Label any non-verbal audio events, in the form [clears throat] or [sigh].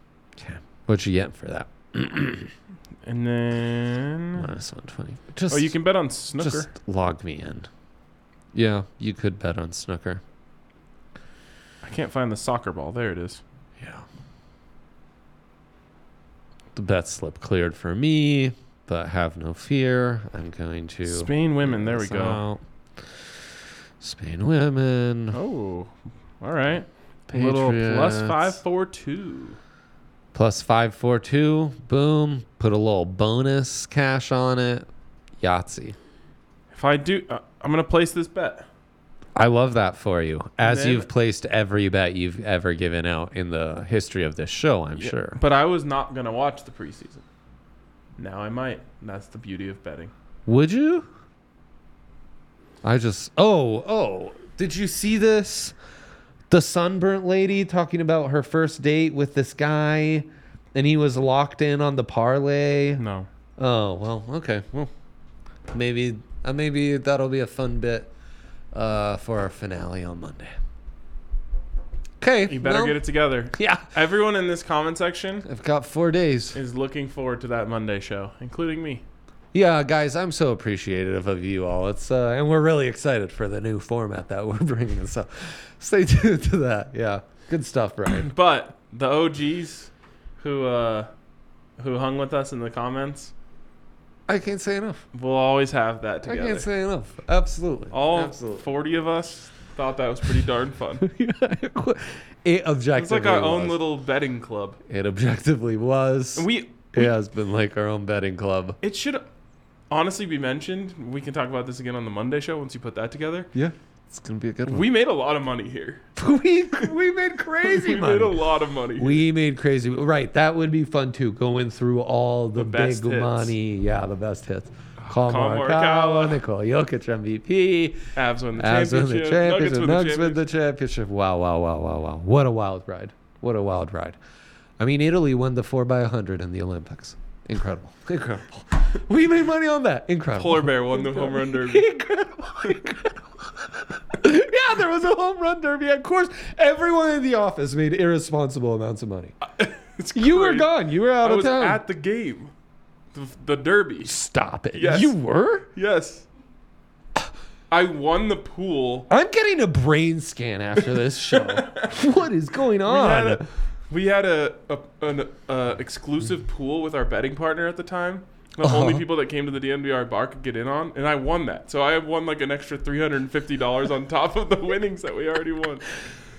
Okay. What you get for that? And then Minus 120. Just, Hmm. oh, you can bet on snooker. just log me in. Yeah, you could bet on snooker. I can't find the soccer ball. There it is. Yeah. The bet slip cleared for me, but have no fear. I'm going to. Spain women. There we this go. out. Spain women. Oh, all right. Little plus five Patriots. four two. Plus 542. Boom. Put a little bonus cash on it. Yahtzee. If I do, uh, I'm gonna place this bet. I love that for you. As then- you've placed every bet you've ever given out in the history of this show, I'm Yeah, sure. But I was not gonna watch the preseason. Now I might. That's the beauty of betting. Would you? I just oh oh. Did you see this? The sunburnt lady talking about her first date with this guy, and he was locked in on the parlay. No. Oh well, okay. Well, maybe uh, maybe that'll be a fun bit uh, for our finale on Monday. Okay. You better well, get it together. Yeah, Everyone in this comment section I've got four days. is looking forward to that Monday show, including me. Yeah, guys, I'm so appreciative of you all. It's uh, and we're really excited for the new format that [laughs] we're bringing. So stay tuned to that. Yeah, good [clears throat] stuff, Brian. But the OGs who uh, who hung with us in the comments I can't say enough. will always have that together. I can't say enough. Absolutely. All Absolutely. [laughs] 40 of us thought that was pretty darn fun. it objectively It's like our own was. little betting club. It objectively was. And we it has been like our own betting club. it should honestly be mentioned. We can talk about this again on the Monday show once you put that together. Yeah, it's gonna be a good one. We made a lot of money here. [laughs] we [laughs] we made crazy We made a lot of money. We made crazy. Right, that would be fun too. Going through all the, best big hits. money, yeah, the best hits. Call Kyle Morikawa, Morikawa. Nicole Jokic MVP, Avs won the Avs win the championship. Nuggets win championship, the Nuggets win championship. the championship. Wow, wow, wow, wow, wow! What a wild ride! What a wild ride! I mean, Italy won the four by hundred in the Olympics. [laughs] Incredible, incredible. we made money on that. Incredible. Polar bear won the home run [laughs] derby. Incredible, incredible. [laughs] yeah, there was a home run derby. Of course, everyone in the office made irresponsible amounts of money. It's You were crazy. gone. You were I out of was town. at the game, the, the derby. Stop it. Yes. You were? Yes, I won the pool. I'm getting a brain scan after [laughs] this show. what is going We had on? a, we had a, a an uh, exclusive pool with our betting partner at the time. The only people that came to the DNVR bar could get in on, and I won that. So I won like an extra three hundred and fifty dollars on top of the [laughs] winnings that we already won.